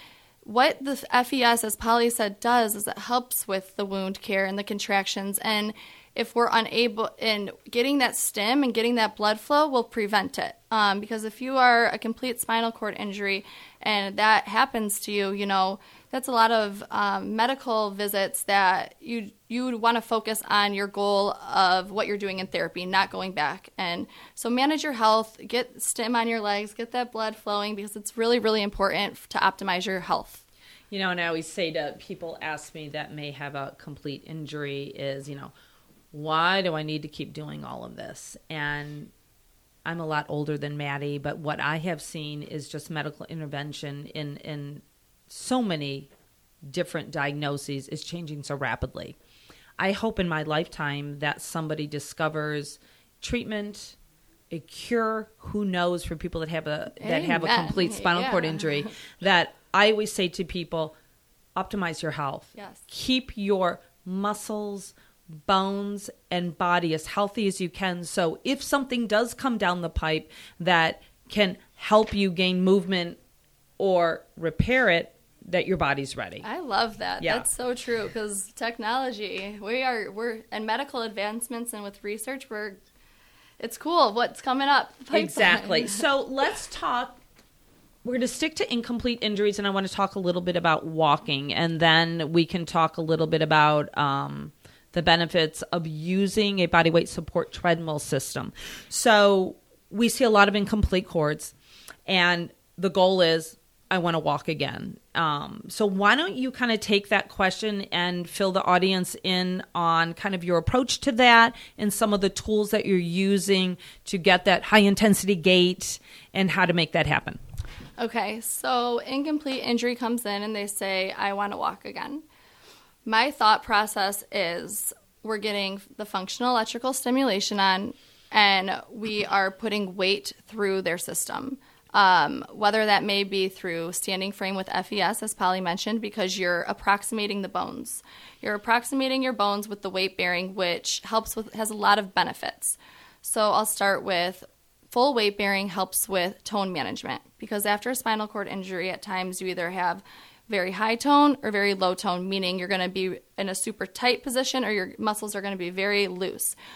what the FES, as Polly said, does is it helps with the wound care and the contractions. And if we're unable in getting that stim and getting that blood flow, will prevent it. Um, because if you are a complete spinal cord injury and that happens to you, you know that's a lot of um, medical visits that you you would want to focus on your goal of what you're doing in therapy, not going back. And so manage your health, get stim on your legs, get that blood flowing because it's really really important to optimize your health. You know, and I always say to people ask me that may have a complete injury is, you know, why do I need to keep doing all of this? And I'm a lot older than Maddie, but what I have seen is just medical intervention in in so many different diagnoses is changing so rapidly. I hope in my lifetime that somebody discovers treatment, a cure, who knows for people that have a that Amen. have a complete spinal yeah. cord injury that I always say to people optimize your health. Yes. Keep your muscles, bones and body as healthy as you can so if something does come down the pipe that can help you gain movement or repair it that your body's ready. I love that. Yeah. That's so true because technology, we are we're and medical advancements and with research, we're it's cool what's coming up. pipeline. Exactly. So let's talk. We're going to stick to incomplete injuries, and I want to talk a little bit about walking, and then we can talk a little bit about um, the benefits of using a body weight support treadmill system. So we see a lot of incomplete cords, and the goal is I want to walk again. Um, so why don't you kind of take that question and fill the audience in on kind of your approach to that and some of the tools that you're using to get that high intensity gait and how to make that happen. Okay, so incomplete injury comes in and they say, I want to walk again. My thought process is we're getting the functional electrical stimulation on and we are putting weight through their system. Um, whether that may be through standing frame with FES, as Polly mentioned, because you're approximating the bones. You're approximating your bones with the weight bearing, which helps with has a lot of benefits. So I'll start with full weight bearing helps with tone management because after a spinal cord injury, at times you either have very high tone or very low tone, meaning you're going to be in a super tight position or your muscles are going to be very loose.